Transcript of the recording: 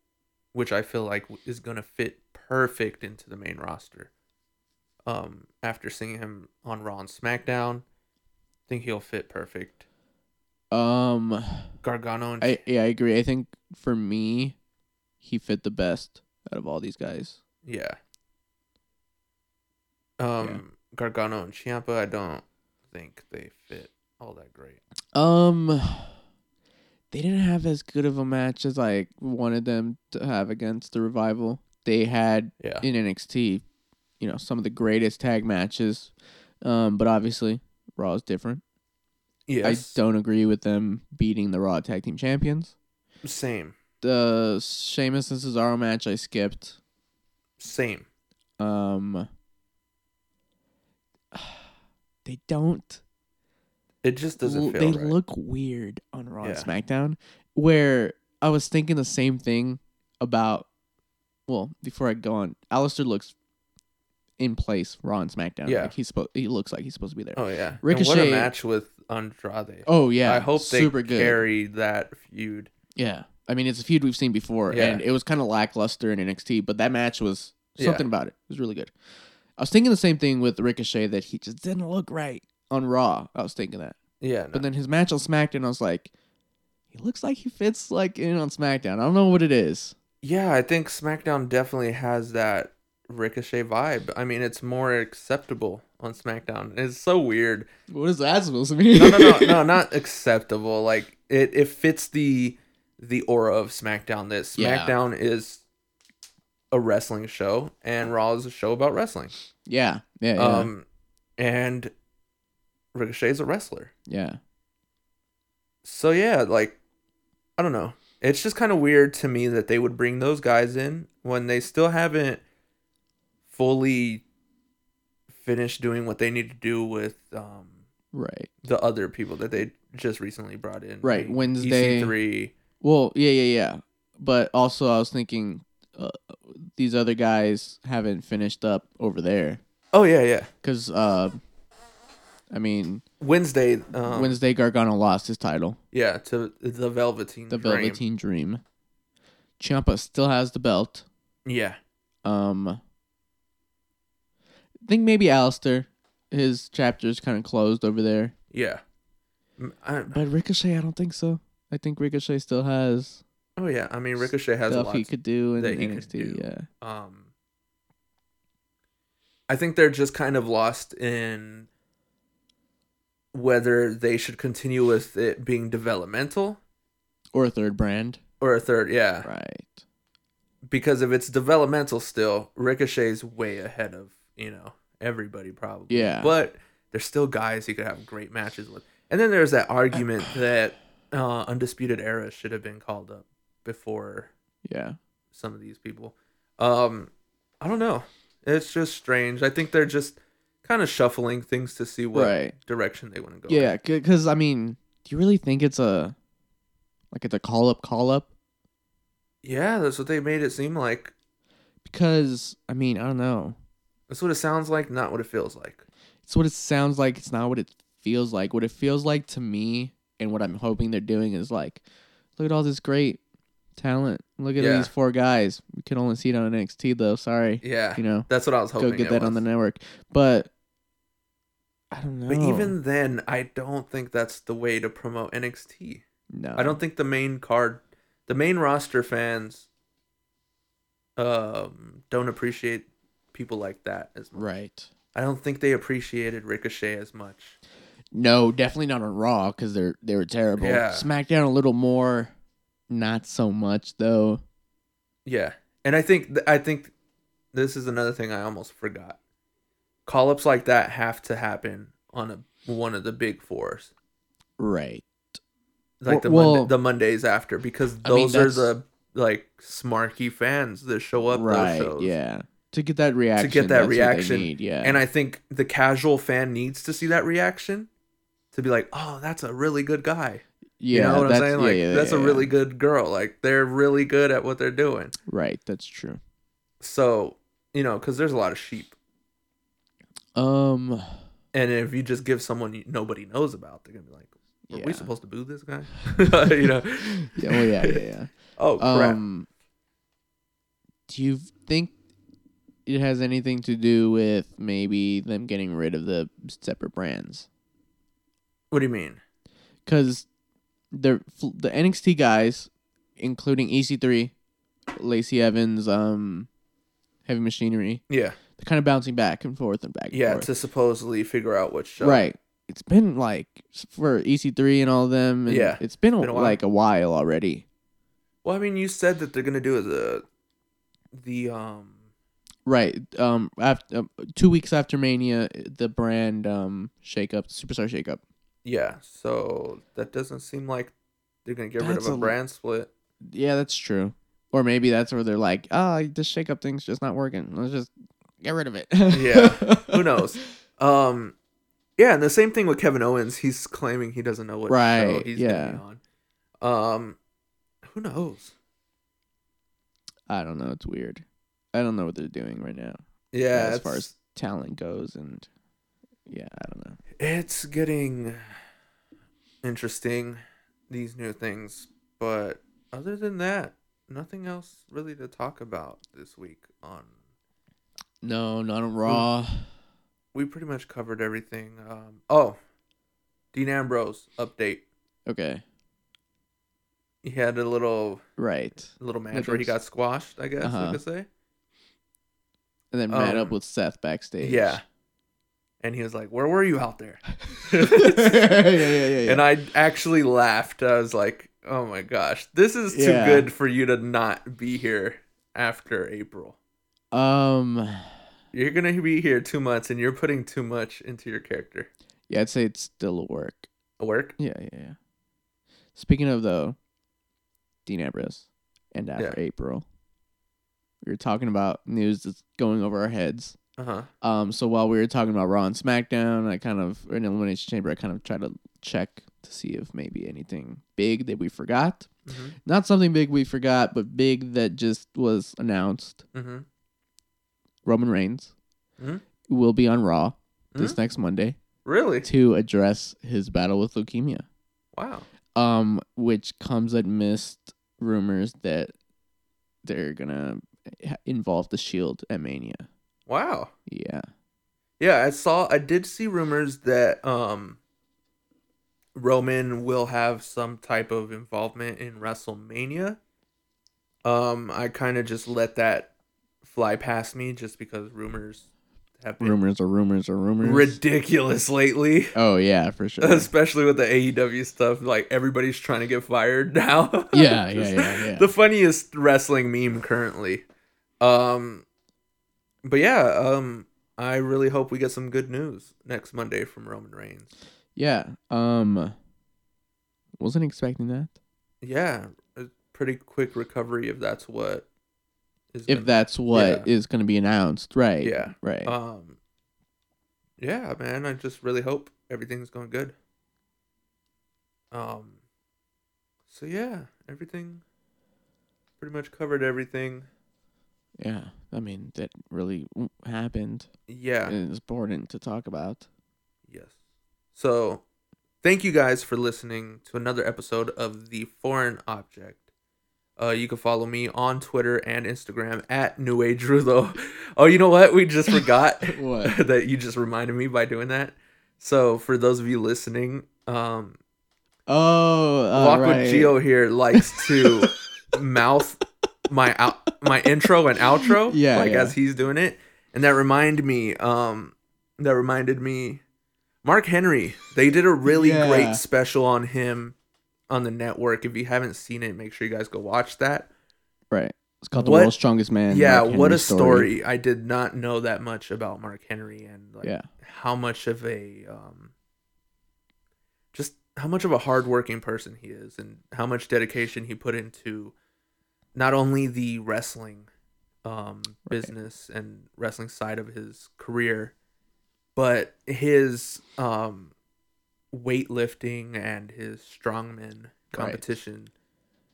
which I feel like is gonna fit perfect into the main roster. Um, after seeing him on Raw and SmackDown, I think he'll fit perfect. Um Gargano and I yeah, I agree. I think for me, he fit the best out of all these guys. yeah. Um, Gargano and Ciampa, I don't think they fit all that great. Um they didn't have as good of a match as I wanted them to have against the revival. They had Yeah, in NXT, you know, some of the greatest tag matches. Um, but obviously, Raw is different. yes, I don't agree with them beating the Raw Tag Team Champions. same, The Sheamus and Cesaro match I skipped. same. Um, they don't. It just doesn't l- feel they right. look weird on Raw and Yeah. SmackDown. Where I was thinking the same thing about. Well, before I go on, Alistair looks in place Raw and SmackDown. Yeah. like he's supposed. He looks like he's supposed to be there. oh yeah, And what Ricochet- a match with Andrade. Oh yeah, I hope they super good. carry that feud. Yeah, I mean it's a feud we've seen before, Yeah. and it was kind of lackluster in NXT, but that match was Yeah. something about it. It was really good. I was thinking the same thing with Ricochet that he just didn't look right on Raw. I was thinking that, Yeah, no. but then his match on SmackDown, I was like, he looks like he fits like in on SmackDown. I don't know what it is. Yeah, I think SmackDown definitely has that Ricochet vibe. I mean, it's more acceptable on SmackDown. It's so weird. What is that supposed to mean? No, no, no, no, not acceptable. Like it, it fits the the aura of SmackDown. That Yeah. SmackDown is a wrestling show, and Raw is a show about wrestling. yeah, yeah, yeah, Um, and Ricochet is a wrestler. yeah. So yeah, like I don't know. It's just kind of weird to me that they would bring those guys in when they still haven't fully finished doing what they need to do with um Right. the other people that they just recently brought in. E Right, Like, Wednesday. EC3. Well, yeah, yeah, yeah. But also, I was thinking uh, these other guys haven't finished up over there Oh yeah, yeah. because, uh, I mean, Wednesday. Um, Wednesday Gargano lost his title, Yeah, to the Velveteen. the Dream. Velveteen Dream. Ciampa still has the belt. Yeah. Um, I think maybe Alistair. His chapter's kind of closed over there. Yeah. Mm, I, But Ricochet, I don't think so. I think Ricochet still has oh yeah. I mean, Ricochet has a stuff lot. he could do in that he could NXT. do. Yeah. um I think they're just kind of lost in whether they should continue with it being developmental Or a third brand. or a third, yeah. Right. Because if it's developmental still, Ricochet's way ahead of, you know, everybody probably. Yeah. But there's still guys he could have great matches with. And then there's that argument that uh, Undisputed Era should have been called up before Yeah. some of these people. Um, I don't know. It's just strange. I think they're just kind of shuffling things to see what Right. direction they want to go. in. Yeah, because I mean, do you really think it's a like it's a call up, call up? yeah, that's what they made it seem like. Because I mean, I don't know. That's what it sounds like, not what it feels like. It's what it sounds like. It's not what it feels like. What it feels like to me, and what I'm hoping they're doing is like, look at all this great talent. Look at Yeah. these four guys. We can only see it on NXT though. Sorry, Yeah, you know, that's what I was hoping. go get it that on the was. network. But I don't know. But even then, I don't think that's the way to promote NXT. no, I don't think the main card, the main roster fans, um, don't appreciate people like that as much. Right. I don't think they appreciated Ricochet as much. No, definitely not on Raw because they're they were terrible. Yeah. SmackDown a little more, not so much though. Yeah, and I think th- I think this is another thing I almost forgot. Call ups like that have to happen on a one of the big fours, Right. like the Well- Monday, the Mondays after, because I mean, those are the like smarky fans that show up those right. shows. Yeah. To get that reaction. that that's what they reaction, need, Yeah. and I think the casual fan needs to see that reaction to be like, "Oh, that's a really good guy." yeah, you know what I'm that's- saying? yeah, Like, yeah, that's yeah, a yeah. really good girl. Like, they're really good at what they're doing. right. That's true. So, you know, because there's a lot of sheep Um. And if you just give someone you- nobody knows about, they're gonna be like, "Were Yeah. we supposed to boo this guy?" you know? Yeah. Well, yeah. Yeah. Oh Yeah. crap! um. Do you think it has anything to do with maybe them getting rid of the separate brands? what do you mean? because the the NXT guys, including EC3, Lacey Evans, um, Heavy Machinery, Yeah, they're kind of bouncing back and forth and back. And yeah. forth. To supposedly figure out which show. right. It's been like for EC3 and all of them. And Yeah, it's been, a- been a while. like a while already. Well, I mean, you said that they're gonna do the, the um. Right. Um. After um, two weeks after Mania, the brand um shake up, superstar shake up. Yeah, so that doesn't seem like they're gonna get rid of That's a, a- brand split. Yeah, that's true. Or maybe that's where they're like, ah, this shake up thing's just not working. Let's just get rid of it. Yeah. Who knows? Um, yeah, and the same thing with Kevin Owens. He's claiming he doesn't know what show Right, he's gonna yeah. be on. Um, who knows? I don't know. It's weird. I don't know what they're doing right now, Yeah, as far it's- as talent goes, and yeah, I don't know. it's getting interesting these new things but other than that nothing else really to talk about this week on No, not on Raw. Hmm. we pretty much covered everything um oh dean ambrose update Okay. He had a little Right. little match Like where he those- got squashed. I guess I Uh-huh. could say. And then met up Um, with Seth backstage. Yeah. And he was like, "Where were you out there?" yeah, yeah, yeah, yeah. And I actually laughed. I was like, "Oh my gosh, this is too Yeah. good for you to not be here after April. um You're gonna be here two months, and you're putting too much into your character." yeah, I'd say it's still a work. Work. Yeah, yeah, yeah. Speaking of though, Dean Ambrose and after Yeah. April, we were talking about news that's going over our heads. Uh huh. Um, so while we were talking about Raw and SmackDown, I kind of or in Elimination Chamber, I kind of tried to check to see if maybe anything big that we forgot. Mm-hmm. Not something big we forgot, but big that just was announced. Mm-hmm. Roman Reigns Mhm. will be on Raw this Mm-hmm. next Monday Really? to address his battle with leukemia. Wow. um, which comes amidst rumors that they're gonna ha- involve the Shield at Mania. Wow. Yeah, Yeah, I saw. I did see rumors that um, Roman will have some type of involvement in WrestleMania. Um, I kind of just let that fly past me just because rumors have been rumors or rumors or rumors. ridiculous lately. oh yeah, for sure. Especially with the AEW stuff, like everybody's trying to get fired now. Yeah, yeah, yeah, yeah. The funniest wrestling meme currently. Um, but yeah, um, I really hope we get some good news next Monday from Roman Reigns. yeah. Um, wasn't expecting that. Yeah, a pretty quick recovery if that's what is. If gonna- that's what is Yeah. going to be announced, right? Yeah. right. um, yeah, man, I just really hope everything's going good. Um, so yeah, everything pretty much covered everything. yeah, I mean that really happened. Yeah. and It's important to talk about. Yes. So, thank you guys for listening to another episode of The Foreign Object. Uh, you can follow me on Twitter and Instagram at New Age Rulo. Oh, you know what? We just forgot What? that you just reminded me by doing that. So, for those of you listening, um, Oh, uh, Walk right. with Geo here likes to mouth my out my intro and outro. Yeah, Like yeah. as he's doing it. And that remind me, um that reminded me Mark Henry. They did a really Yeah. great special on him on the network. If you haven't seen it, make sure you guys go watch that. Right. It's called the What- world's strongest man. yeah, Mark what a Henry's story. I did not know that much about Mark Henry and like Yeah. how much of a um just how much of a hardworking person he is and how much dedication he put into not only the wrestling um business and wrestling side of his career but his um weightlifting and his strongman competition